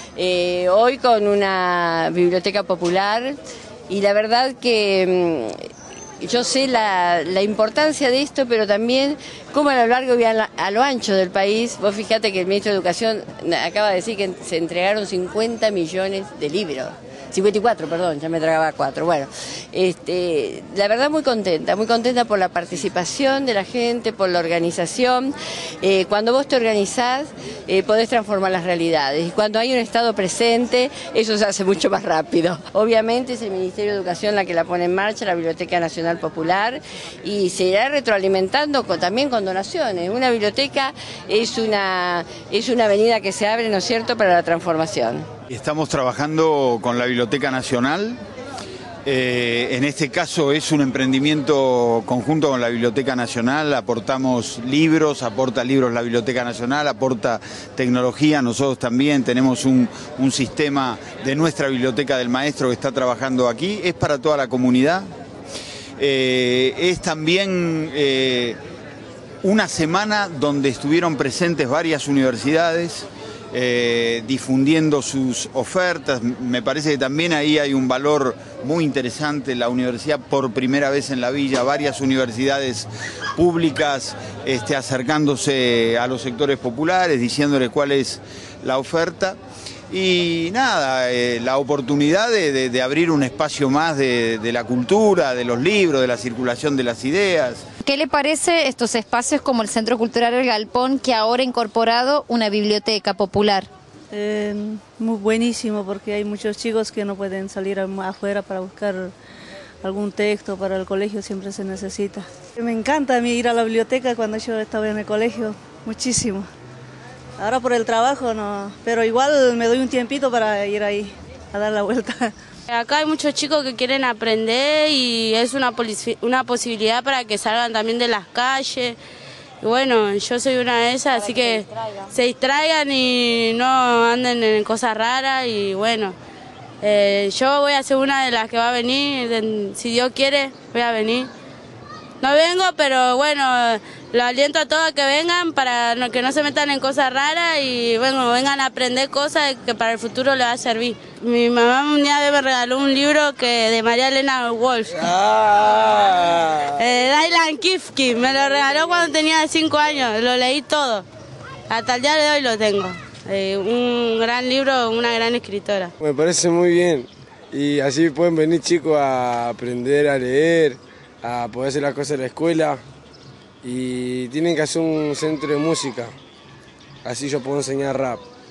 Eh, hoy con una biblioteca popular y la verdad que mm, yo sé la, importancia de esto, pero también cómo a lo largo y a, lo ancho del país, vos fíjate que el ministro de Educación acaba de decir que se entregaron 50 millones de libros. 54, perdón, ya me tragaba cuatro. Bueno, este, la verdad muy contenta, muy contenta por la participación de la gente, por la organización. Eh, cuando vos te organizás, eh, podés transformar las realidades. Y cuando hay un Estado presente, eso se hace mucho más rápido. Obviamente es el Ministerio de Educación la que la pone en marcha, la Biblioteca Nacional Popular, y se irá retroalimentando también con donaciones. Una biblioteca es una, es una avenida que se abre, ¿no es cierto?, para la transformación. Estamos trabajando con la Biblioteca Nacional. Eh, en este caso es un emprendimiento conjunto con la Biblioteca Nacional, aportamos libros, aporta libros la Biblioteca Nacional, aporta tecnología, nosotros también tenemos un, sistema de nuestra Biblioteca del Maestro que está trabajando aquí, es para toda la comunidad, eh, es también eh, una semana donde estuvieron presentes varias universidades, eh, difundiendo sus ofertas. Me parece que también ahí hay un valor muy interesante. La universidad por primera vez en la villa, varias universidades públicas este, acercándose a los sectores populares, diciéndole cuál es la oferta. Y nada, eh, la oportunidad de, abrir un espacio más de la cultura, de los libros, de la circulación de las ideas. ¿Qué le parece estos espacios como el Centro Cultural El Galpón, que ahora ha incorporado una biblioteca popular? Eh, muy buenísimo, porque hay muchos chicos que no pueden salir afuera para buscar algún texto para el colegio, siempre se necesita. Me encanta a mí ir a la biblioteca cuando yo estaba en el colegio, muchísimo. Ahora por el trabajo no, pero igual me doy un tiempito para ir ahí a dar la vuelta. Acá hay muchos chicos que quieren aprender y es una, una posibilidad para que salgan también de las calles. Y bueno, yo soy una de esas, así que, se, distraigan. y no anden en cosas raras y bueno, eh, yo voy a ser una de las que va a venir, si Dios quiere, voy a venir. No vengo, pero bueno, lo aliento a todos que vengan para que no se metan en cosas raras y bueno, vengan a aprender cosas que para el futuro les va a servir. Mi mamá un día me regaló un libro que de María Elena Walsh. Ah. Eh, Dylan Kifke, me lo regaló cuando tenía 5 años, lo leí todo. Hasta el día de hoy lo tengo. Eh, un gran libro, una gran escritora. Me parece muy bien y así pueden venir chicos a aprender a leer a poder hacer las cosas en la escuela y tienen que hacer un centro de música, así yo puedo enseñar rap.